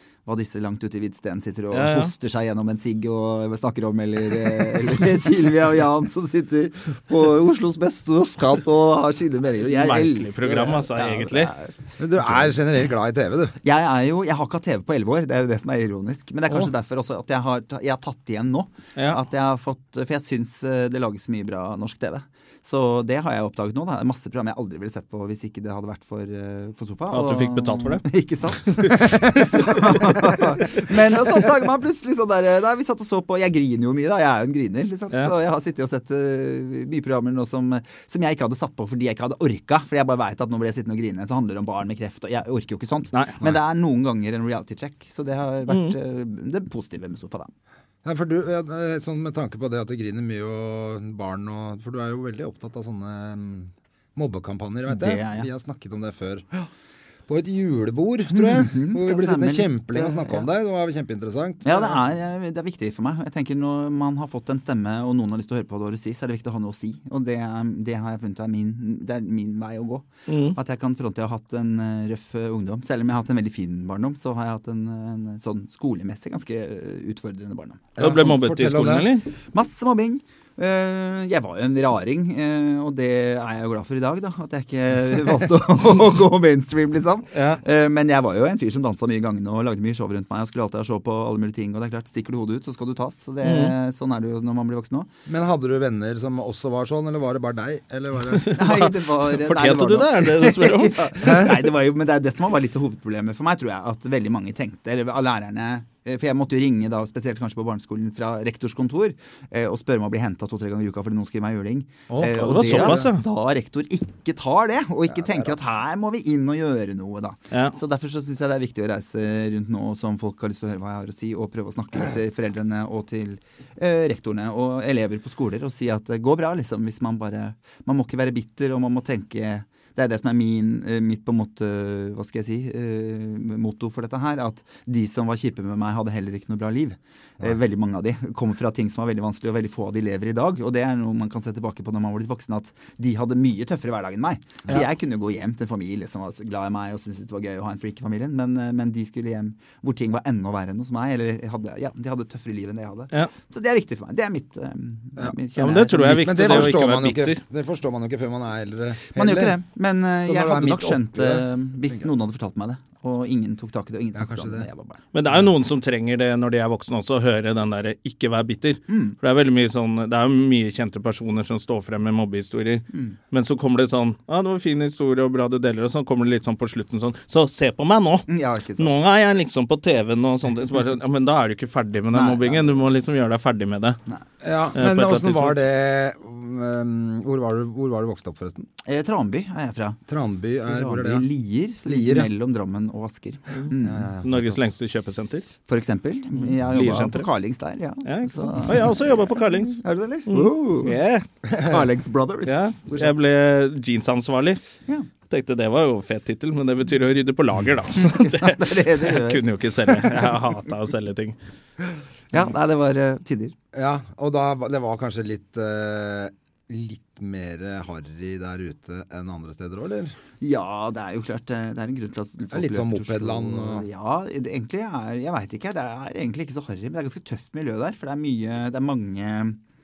hva disse langt ute i viddsteen sitter og Ja, ja. hoster seg gjennom en sigg og snakker om, eller, eh, eller Silvia og Jan som sitter på Oslos beste oskant og har sine meninger. Og jeg Merkelig elsker program, det. altså, det egentlig. er- Men du er generelt glad i TV, du. Jeg er jo, jeg har ikke hatt TV på 11 år, det er jo det som er ironisk. Men det er kanskje derfor også at jeg har, ta- jeg har tatt igjen nå. Ja. At jeg har fått, for jeg syns eh, det lages mye bra norsk TV. Så det har jeg oppdaget nå. Da. Det er masse program jeg aldri ville sett på hvis ikke det hadde vært for, eh, for sofa. At du og- fikk betalt for det? ikke sant? så, men så oppdager man plutselig sånn der, eh, nei, Vi satt og så på Jeg griner jo mye, da. Jeg er jo en griner. Liksom. Ja. Så jeg har sittet og sett eh, mye programmer nå som, som jeg ikke hadde satt på fordi jeg ikke hadde orka. Fordi jeg bare veit at nå blir jeg sittende og grine. Så handler det om barn med kreft, og jeg orker jo ikke sånt. Nei. Men det er noen ganger en reality check, så det har vært eh, det positive med sofa, da. Ja, for du, ja, eh, sånn Med tanke på det at du griner mye og barn og For du er jo veldig opptatt av sånne mm, mobbekampanjer, veit Det jeg. er jeg. Vi har snakket om det før. På et julebord, tror jeg. Hvor vi Mhm. kan ble sittende stemme litt, kjempelenge og snakke om deg. Det var kjempeinteressant. Ja, det er, eh, det er viktig for meg. Jeg tenker Når man har fått en stemme, og noen har lyst til å høre på hva du sier, så er det viktig å ha noe å si. Og det, er- det har jeg funnet er min, det er min vei å gå. At jeg kan fronte at jeg har hatt en eh, røff eh, ungdom. Selv om jeg har hatt en veldig fin barndom, så har jeg hatt en, en sånn skolemessig ganske eh, utfordrende barndom. Du ble mobbet i fortell om skolen, det. eller? Masse mobbing. Eh, jeg var jo en raring, eh, og det er jeg jo glad for i dag, da. At jeg ikke valgte å, å gå mainstream, liksom. Ja. Eh, men jeg var jo en fyr som dansa mye i gangene og lagde mye show rundt meg. Og skulle alltid ha show på alle mulige ting. Og det er klart, stikker du hodet ut, så skal du tas. Så det, Mhm. Sånn er det jo når man blir voksen òg. Men hadde du venner som også var sånn, eller var det bare deg? Eller var det Nei, det var, nei, det Fortjente var du nok- det, er det du spør om? Nei, det var jo, men det er det som var litt av hovedproblemet for meg, tror jeg. At veldig mange tenkte, eller av lærerne eh, For jeg måtte jo ringe, da, spesielt kanskje på barneskolen, fra rektors kontor eh, og spørre om å bli henta to-tre ganger i uka fordi noen skriver meg juling. Å, Eh, det og var såpass, ja. Da rektor ikke tar det, og ikke tenker at her må vi inn og gjøre noe, da. Ja. Så derfor så syns jeg det er viktig å reise rundt nå som folk har lyst til å høre hva jeg har å si, og prøve å snakke til foreldrene og til eh, rektorene og elever på skoler og si at det går bra, liksom, hvis man bare Man må ikke være bitter, og man må tenke det er det som er min, eh, mitt på en måte, hva skal jeg si, eh, motto for dette her. At de som var kjipe med meg, hadde heller ikke noe bra liv. Eh, Veldig mange av de kommer fra ting som var veldig vanskelig, og veldig få av de lever i dag. Og det er noe man kan se tilbake på når man var blitt voksen, at de hadde mye tøffere hverdag enn meg. Jeg kunne jo gå hjem til en familie som var så glad i meg og syntes det var gøy å ha en freak i familien, men, eh, men de skulle hjem hvor ting var enda verre enn hos meg. Eller hadde, ja, de hadde tøffere liv enn det jeg hadde. Ja. Så det er viktig for meg. Det er mitt eh, Ja. mitt- Ja, men det tror jeg er Men viktig, det det å forstår ikke man være jo ikke, bitter. det forstår man jo ikke før man er eldre. Man gjør heller. ikke det. Men eh, Så når jeg du er hadde midt nok skjønt oppi det det, hvis tenker jeg. noen hadde fortalt meg det. Og ingen tok tak i det. og ingen Ja, tok tak kanskje i det. det. Jeg var bare, Men det er jo noen som trenger det når de er voksne også, å høre den derre 'ikke vær bitter'. Mm. For det er veldig mye sånn Det er jo mye kjente personer som står frem med mobbehistorier. Mm. Men så kommer det sånn 'Ja, det var en fin historie, og bra du deler', og så kommer det litt sånn på slutten sånn 'Så se på meg nå'. Mm, ja, ikke sant. Nå er jeg liksom på TV-en og sånt. Så bare, sånn, ja, men da er du ikke ferdig med den Nei, mobbingen. Du må liksom gjøre deg ferdig med det. Ja, Eh, på men et eller åssen annet var det um, hvor, var du, hvor var du vokst opp, forresten? Eh, Tranby er jeg fra. Tranby er Hvor er det? Tranby Lier, så Lier, ligger ja. mellom Drammen og Asker. Mm. Norges lengste kjøpesenter. For eksempel. Jeg har jobba Liersenteret. på Carlings der, ja. Ja, ikke Så- Oh. sant? Og jeg har også jobba på Carlings. Er du det, eller? Wow. Yeah. Carlings Brothers. Ja, jeg ble jeansansvarlig. Ja. Tenkte det var jo fet tittel, men det betyr å rydde på lager, da. Så det, det er det det jeg gjør. kunne jo ikke selge. Jeg hata å selge ting. Ja, nei, det var eh, tider. Ja, og da, var- det var kanskje litt eh, Litt mer harry der ute enn andre steder òg, eller? Ja, det er jo klart. eh, Det er en grunn til at folk litt sånn løper til Oslo. mopedland og- Ja, det egentlig er Jeg veit ikke. Det er egentlig ikke så harry, men det er ganske tøft miljø der. For det er mye Det er mange